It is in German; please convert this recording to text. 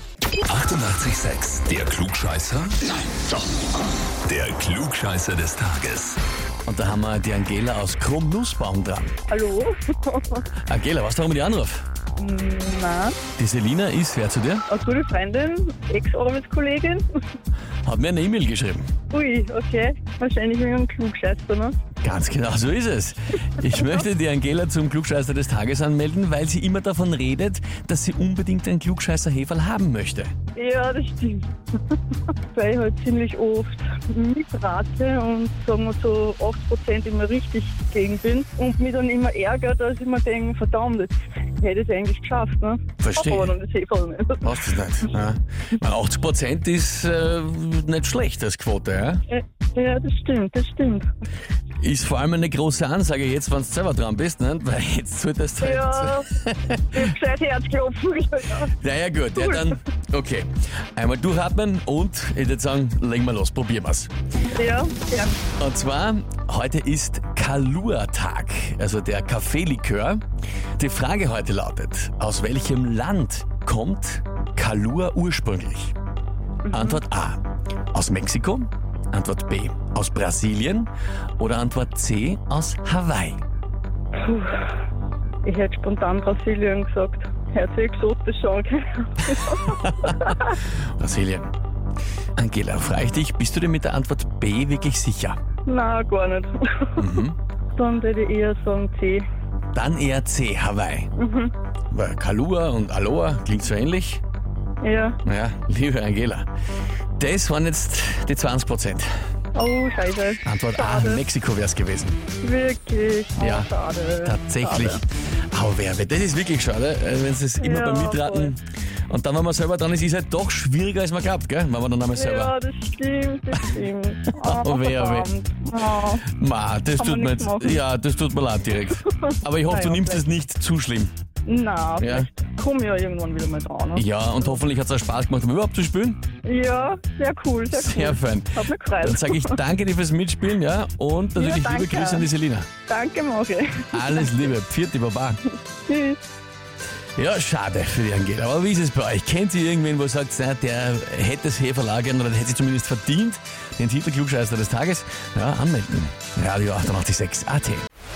88,6. Der Klugscheißer? Nein, doch. Der Klugscheißer des Tages. Und da haben wir die Angela aus Krumm-Nussbaum dran. Hallo? Angela, was darum die Anruf? Na, Die Selina ist, wer zu dir? eine gute Freundin, Ex-Arbeitskollegin. Hat mir eine E-Mail geschrieben. Ui, okay. Wahrscheinlich wegen einem Klugscheißer, ne? Ganz genau, so ist es. Ich möchte die Angela zum Klugscheißer des Tages anmelden, weil sie immer davon redet, dass sie unbedingt einen klugscheißer Heferl haben möchte. Ja, das stimmt. Weil ich halt ziemlich oft mitrate und sagen wir so 8% immer richtig gegen bin und mich dann immer ärgere, dass ich mir denke, verdammt, jetzt hätte ich es eigentlich geschafft, ne? Verstehe. Aber dann das Heferl nicht. Hast du das nicht? Ja. Ich meine, 80 Prozent ist äh, nicht schlecht als Quote. Ja? Ja, das stimmt, das stimmt. Ist vor allem eine große Ansage jetzt, wenn du selber dran bist, ne? weil jetzt solltest du halt Ja, ich hab gescheit Herzklopfen. Ja. Naja, gut, ja, dann, okay. Einmal durchatmen und ich würde sagen, legen wir los, probieren wir's. Ja, ja. Und zwar, heute ist Kalua-Tag, also der Kaffeelikör. Die Frage heute lautet, aus welchem Land kommt Kalua ursprünglich? Antwort A, aus Mexiko. Antwort B, aus Brasilien. Oder Antwort C, aus Hawaii. Ich hätte spontan Brasilien gesagt. Hört sich exotisch an. gell? Brasilien. Angela, frage ich dich, bist du dir mit der Antwort B wirklich sicher? Mhm. Nein, gar nicht. Dann würde ich eher sagen C. Dann eher C, Hawaii. Weil Kalua und Aloha klingt so ähnlich. Ja. Ja, liebe Angela, das waren jetzt die 20 Prozent. Oh, scheiße. Antwort A, schade. Mexiko wäre es gewesen. Wirklich. Oh, Ja, schade. Tatsächlich. Schade. Au, Werbe, das ist wirklich schade, äh, wenn sie es immer Ja, beim Mitraten. Und dann, wenn man selber dran ist, ist es halt doch schwieriger, als man glaubt, gell? Wenn man dann einmal selber. Ja, das stimmt, das stimmt. Oh, weh, oh, weh. verdammt. Oh, Ma, das Kann tut man mir nichts jetzt, machen. ja, das tut mir leid direkt. Aber ich hoffe, du Naja, nimmst es nicht zu schlimm. na, Ja. vielleicht komm ich ja irgendwann wieder mal dran. Ne? Ja, und hoffentlich hat es auch Spaß gemacht, um überhaupt zu spielen. Ja, sehr cool, sehr cool. Sehr fein. Hat mich gefreut. Dann sage ich danke dir fürs Mitspielen, ja? Und natürlich liebe danke. Grüße an die Selina. Danke, Mache. Alles Liebe, Pfiat, die Baba. Tschüss. Ja, schade für die Angela. Aber wie ist es bei euch? Kennt ihr irgendwen, wo ihr sagt, na, der hätte es Heferlagern oder hätte sie zumindest verdient, den Titel Klugscheißer des Tages? Ja, anmelden. Radio 886 AT.